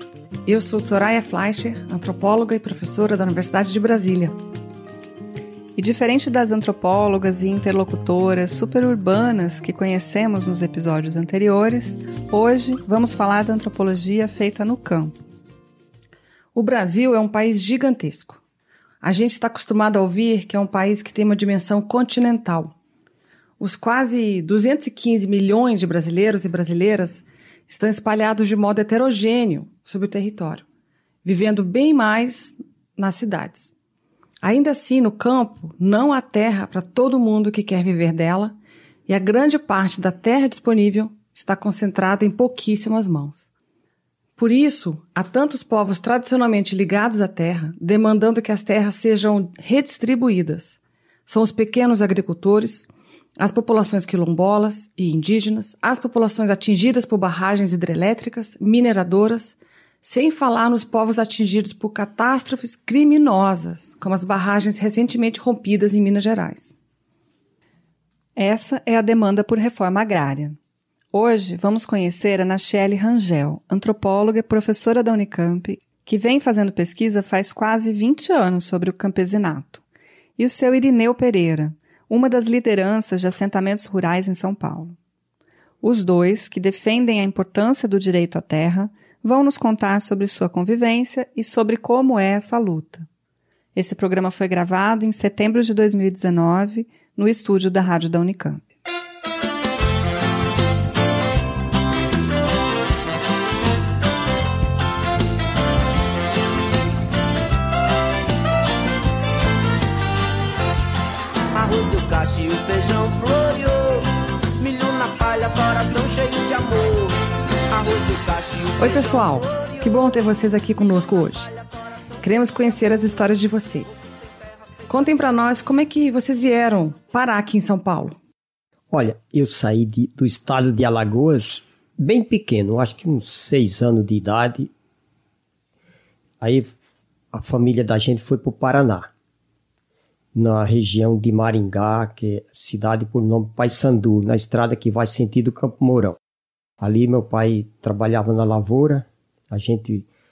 Eu sou Soraya Fleischer, antropóloga e professora da Universidade de Brasília. E diferente das antropólogas e interlocutoras superurbanas que conhecemos nos episódios anteriores, hoje vamos falar da antropologia feita no campo. O Brasil é um país gigantesco. A gente está acostumado a ouvir que é um país que tem uma dimensão continental. Os quase 215 milhões de brasileiros e brasileiras estão espalhados de modo heterogêneo sobre o território, vivendo bem mais nas cidades. Ainda assim, no campo, não há terra para todo mundo que quer viver dela, e a grande parte da terra disponível está concentrada em pouquíssimas mãos. Por isso, há tantos povos tradicionalmente ligados à terra, demandando que as terras sejam redistribuídas. São os pequenos agricultores, as populações quilombolas e indígenas, as populações atingidas por barragens hidrelétricas, mineradoras, sem falar nos povos atingidos por catástrofes criminosas, como as barragens recentemente rompidas em Minas Gerais. Essa é a demanda por reforma agrária. Hoje vamos conhecer a Nachelle Rangel, antropóloga e professora da Unicamp, que vem fazendo pesquisa faz quase 20 anos sobre o campesinato, e o seu Irineu Pereira, uma das lideranças de assentamentos rurais em São Paulo. Os dois, que defendem a importância do direito à terra, vão nos contar sobre sua convivência e sobre como é essa luta. Esse programa foi gravado em setembro de 2019 no estúdio da Rádio da Unicamp. Cheio de amor. Arroz do cacho Oi, pessoal. Que bom ter vocês aqui conosco hoje. Queremos conhecer as histórias de vocês. Contem para nós como é que vocês vieram parar aqui em São Paulo. Olha, eu saí de, do estado de Alagoas bem pequeno, acho que uns seis anos de idade. Aí a família da gente foi para o Paraná na região de Maringá, que é cidade por nome Paysandu, na estrada que vai sentido Campo Mourão. Ali meu pai trabalhava na lavoura, a gente,